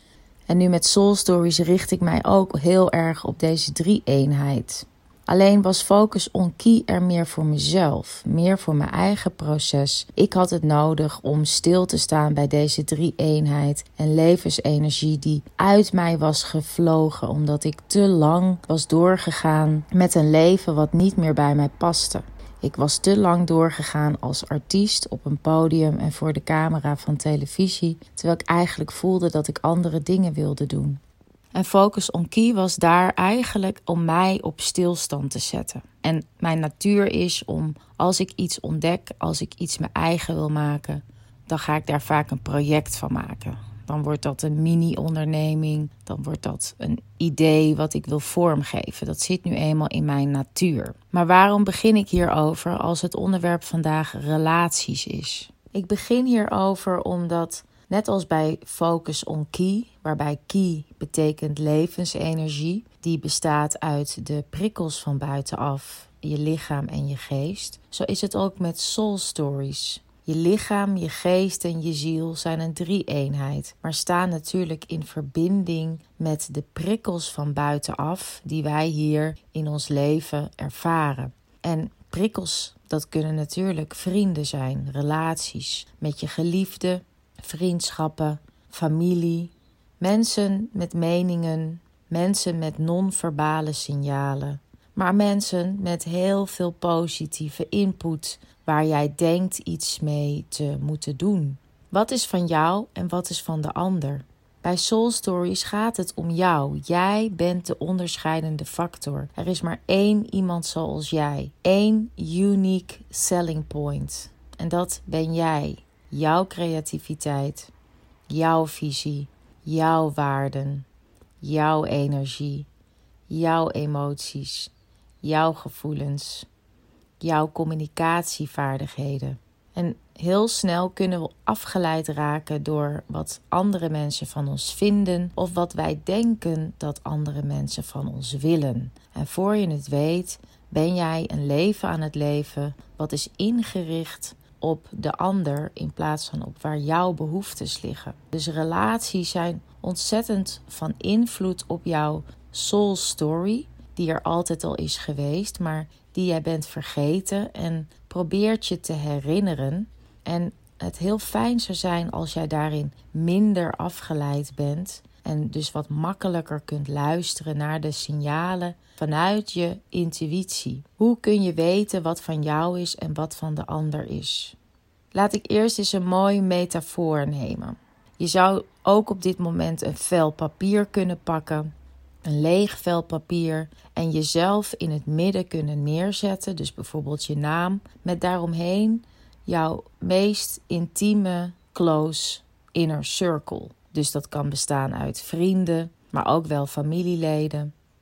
En nu met Soul Stories richt ik mij ook heel erg op deze drie-eenheid. Alleen was focus on key er meer voor mezelf, meer voor mijn eigen proces. Ik had het nodig om stil te staan bij deze drie-eenheid en levensenergie die uit mij was gevlogen omdat ik te lang was doorgegaan met een leven wat niet meer bij mij paste. Ik was te lang doorgegaan als artiest op een podium en voor de camera van televisie, terwijl ik eigenlijk voelde dat ik andere dingen wilde doen. En Focus on Key was daar eigenlijk om mij op stilstand te zetten. En mijn natuur is om, als ik iets ontdek, als ik iets mijn eigen wil maken, dan ga ik daar vaak een project van maken. Dan wordt dat een mini-onderneming. Dan wordt dat een idee wat ik wil vormgeven. Dat zit nu eenmaal in mijn natuur. Maar waarom begin ik hierover als het onderwerp vandaag relaties is? Ik begin hierover omdat, net als bij Focus on Key, waarbij key betekent levensenergie, die bestaat uit de prikkels van buitenaf, je lichaam en je geest, zo is het ook met Soul Stories. Je lichaam, je geest en je ziel zijn een drie-eenheid, maar staan natuurlijk in verbinding met de prikkels van buitenaf die wij hier in ons leven ervaren. En prikkels, dat kunnen natuurlijk vrienden zijn, relaties met je geliefde, vriendschappen, familie, mensen met meningen, mensen met non-verbale signalen, maar mensen met heel veel positieve input waar jij denkt iets mee te moeten doen. Wat is van jou en wat is van de ander? Bij Soul Stories gaat het om jou. Jij bent de onderscheidende factor. Er is maar één iemand zoals jij. Eén unique selling point. En dat ben jij. Jouw creativiteit, jouw visie, jouw waarden, jouw energie, jouw emoties, jouw gevoelens jouw communicatievaardigheden. En heel snel kunnen we afgeleid raken door wat andere mensen van ons vinden of wat wij denken dat andere mensen van ons willen. En voor je het weet, ben jij een leven aan het leven wat is ingericht op de ander in plaats van op waar jouw behoeftes liggen. Dus relaties zijn ontzettend van invloed op jouw soul story, die er altijd al is geweest, maar die jij bent vergeten en probeert je te herinneren. En het heel fijn zou zijn als jij daarin minder afgeleid bent en dus wat makkelijker kunt luisteren naar de signalen vanuit je intuïtie. Hoe kun je weten wat van jou is en wat van de ander is? Laat ik eerst eens een mooie metafoor nemen. Je zou ook op dit moment een vel papier kunnen pakken een leeg vel papier en jezelf in het midden kunnen neerzetten, dus bijvoorbeeld je naam, met daaromheen jouw meest intieme, close inner circle. Dus dat kan bestaan uit vrienden, maar ook wel familieleden,